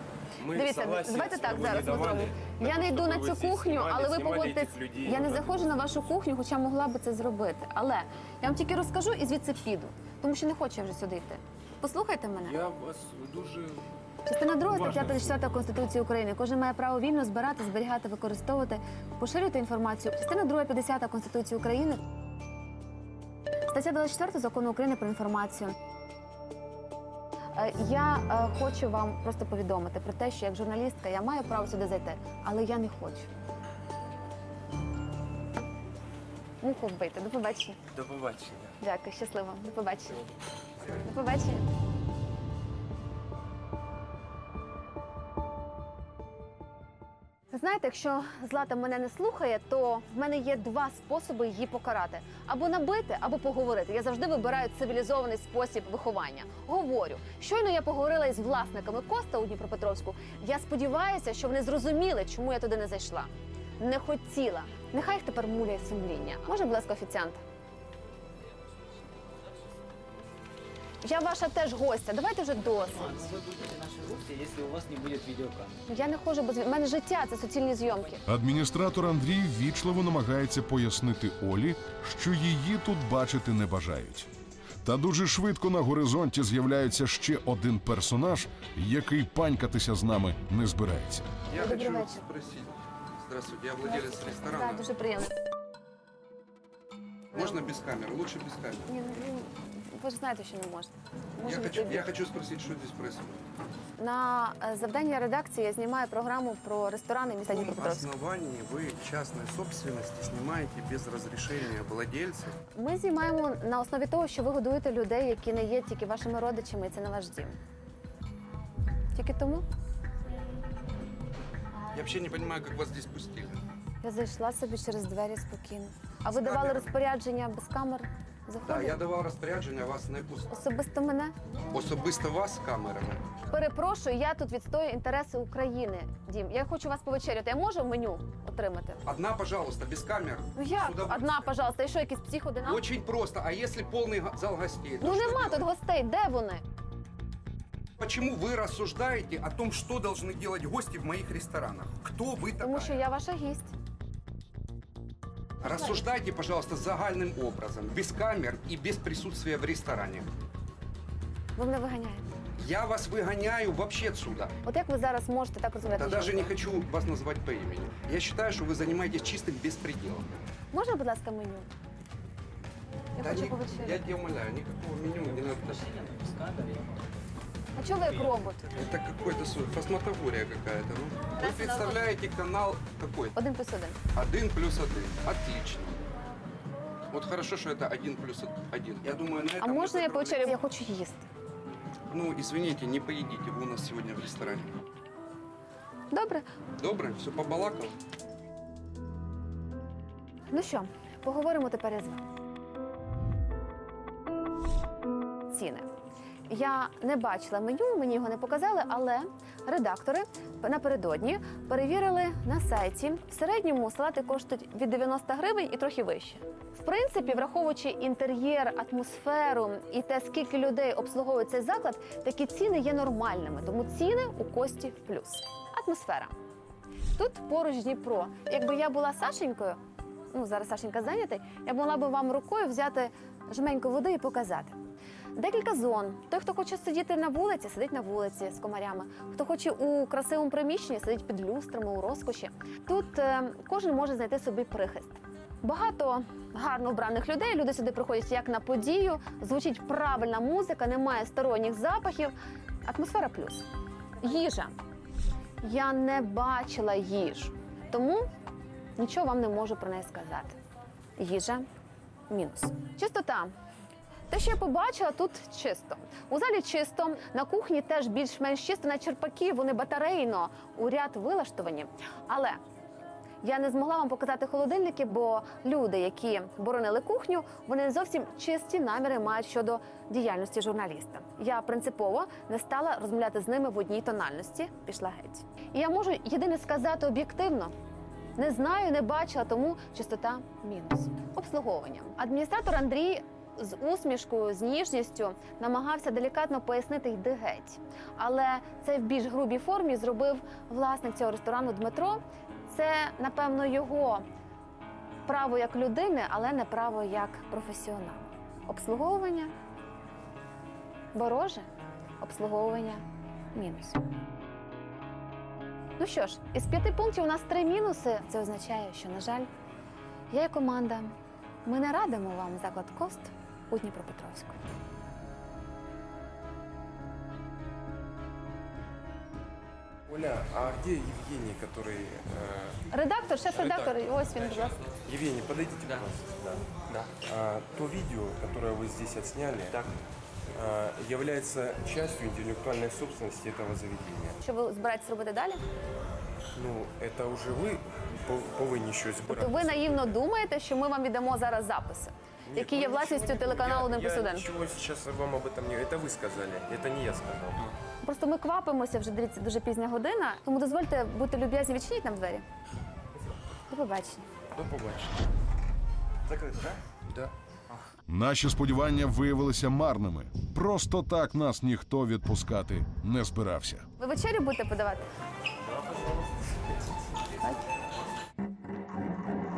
Ми Дивіться, давайте так зараз ми Я не йду на цю кухню, знімали, але ви знімали погодьтесь. Я не заходжу на вашу кухню, хоча могла би це зробити. Але я вам тільки розкажу і звідси піду, тому що не хочу я вже сюди йти. Послухайте мене. Я вас дуже Частина друга стаття 54 Конституції України. Кожен має право вільно збирати, зберігати, використовувати, поширювати інформацію. Частина 2 50 Конституції України. Стаття 24 закону України про інформацію. Е, Я е, хочу вам просто повідомити про те, що як журналістка я маю право сюди зайти, але я не хочу. Муху вбити. До побачення. до побачення. Дякую, щасливо. До побачення. До побачення. Знаєте, якщо Злата мене не слухає, то в мене є два способи її покарати: або набити, або поговорити. Я завжди вибираю цивілізований спосіб виховання. Говорю, щойно я поговорила із власниками Коста у Дніпропетровську. Я сподіваюся, що вони зрозуміли, чому я туди не зайшла. Не хотіла. Нехай їх тепер муляє сумління. Може, будь ласка, офіціант. Я ваша теж гостя. Давайте вже досить. Вы будете наши гости, если у вас не будет видеокамеры. Я не ходжу без У мене життя це суцільні зйомки. Адміністратор Андрій ввічливо намагається пояснити Олі, що її тут бачити не бажають. Та дуже швидко на горизонті з'являється ще один персонаж, який панькатися з нами не збирається. Я Добрий хочу вечір. спросить. Здравствуйте, я владелец Так, ресторана. дуже приємно. Можно без камер? Лучше без камер. Ні, ну, ви ж знаєте, що не можна. Я Може, хочу, я хочу спросить, что здесь происходит. На е, завдання редакції я знімаю програму про ресторани міста На Дніпропетровська. основании вы частной собственности снимаете без разрешения владельца. Ми знімаємо на основі того, що ви годуєте людей, які не є тільки вашими родичами, і це не ваш дім. Тільки тому Я вообще не понимаю, как вас здесь пустили. я зайшла собі через двері спокійно. А ви давали камерами. розпорядження без камер? Так, я давав розпорядження, вас не пустив. Особисто мене Особисто вас камерами. перепрошую, я тут відстоюю інтереси України. Дім, я хочу вас повечеряти. Я можу меню отримати? Одна, пожалуйста, без камер. Ну я одна, пожалуйста, і що якісь психодина? Очень просто. А якщо повний га- зал гостей? Ну нема тут гостей. Де вони? Почему вы рассуждаете о том, что должны делать гости в моих ресторанах? Кто вы такая? Тому що я ваша гість. Рассуждайте, пожалуйста, загальным образом, без камер и без присутствия в ресторане. Вы меня выгоняете? Я вас выгоняю вообще отсюда. Вот как вы зараз можете так называть. Да даже не хочу вас называть по имени. Я считаю, что вы занимаетесь чистым беспределом. Можно, будь ласка, меню? Я Да хочу ні- я тебя умоляю, никакого меню не надо. А чого ви як робот? Это какой-то фосматогория какая-то. Ну, вы представляете канал какой? Один плюс один. Один плюс один. Отлично. Вот хорошо, что это один плюс один. Я думаю, на этом... А мы можно я получаю. Я хочу їсти. Ну, извините, не поедите, вы у нас сегодня в ресторане. Добре. Добре, все побалакал? Ну що, поговоримо тепер з вами. Я не бачила меню, мені його не показали, але редактори напередодні перевірили на сайті. В середньому салати коштують від 90 гривень і трохи вище. В принципі, враховуючи інтер'єр, атмосферу і те, скільки людей обслуговує цей заклад, такі ціни є нормальними. Тому ціни у кості плюс. Атмосфера. Тут поруч Дніпро. Якби я була Сашенькою, ну зараз Сашенька зайнятий, я могла би вам рукою взяти жменьку води і показати. Декілька зон. Той, хто хоче сидіти на вулиці, сидить на вулиці з комарями. Хто хоче у красивому приміщенні, сидить під люстрами у розкоші. Тут е, кожен може знайти собі прихист. Багато гарно вбраних людей. Люди сюди приходять як на подію. Звучить правильна музика, немає сторонніх запахів. Атмосфера плюс. Їжа. Я не бачила їжу, тому нічого вам не можу про неї сказати. Їжа мінус. Чистота. Те, що я побачила, тут чисто. У залі чисто, на кухні теж більш-менш чисто, на черпаки вони батарейно у ряд вилаштовані. Але я не змогла вам показати холодильники, бо люди, які боронили кухню, вони не зовсім чисті наміри мають щодо діяльності журналіста. Я принципово не стала розмовляти з ними в одній тональності, пішла геть. І я можу єдине сказати об'єктивно. Не знаю, не бачила, тому чистота мінус. Обслуговування. Адміністратор Андрій з усмішкою, з ніжністю намагався делікатно пояснити йди геть. Але це в більш грубій формі зробив власник цього ресторану Дмитро. Це, напевно, його право як людини, але не право як професіонала. Обслуговування вороже, обслуговування мінус. Ну що ж, із п'яти пунктів у нас три мінуси. Це означає, що, на жаль, я і команда. Ми не радимо вам заклад Кост у Дніпропетровську. Оля, а где Евгений, который... Э... Редактор, шеф-редактор, ось він, будь ласка. Евгений, подойдите, да. пожалуйста. Да. Да. А, то видео, которое вы здесь отсняли, так. а, является частью интеллектуальной собственности этого заведения. Що ви збираєтесь робити далі? Ну, это уже вы повинні щось тобто брати. Тобто ви наївно думаєте, що ми вам віддамо зараз записи які є власністю телеканалу «Один плюс Я вам об этом не... Это вы сказали, это не я сказал. Ну. Просто ми квапимося вже дивіться, дуже пізня година. Тому дозвольте бути люб'язні, відчиніть нам двері. До побачення. До побачення. Закрито, так? Да. Наші сподівання виявилися марними. Просто так нас ніхто відпускати не збирався. Ви вечерю будете подавати?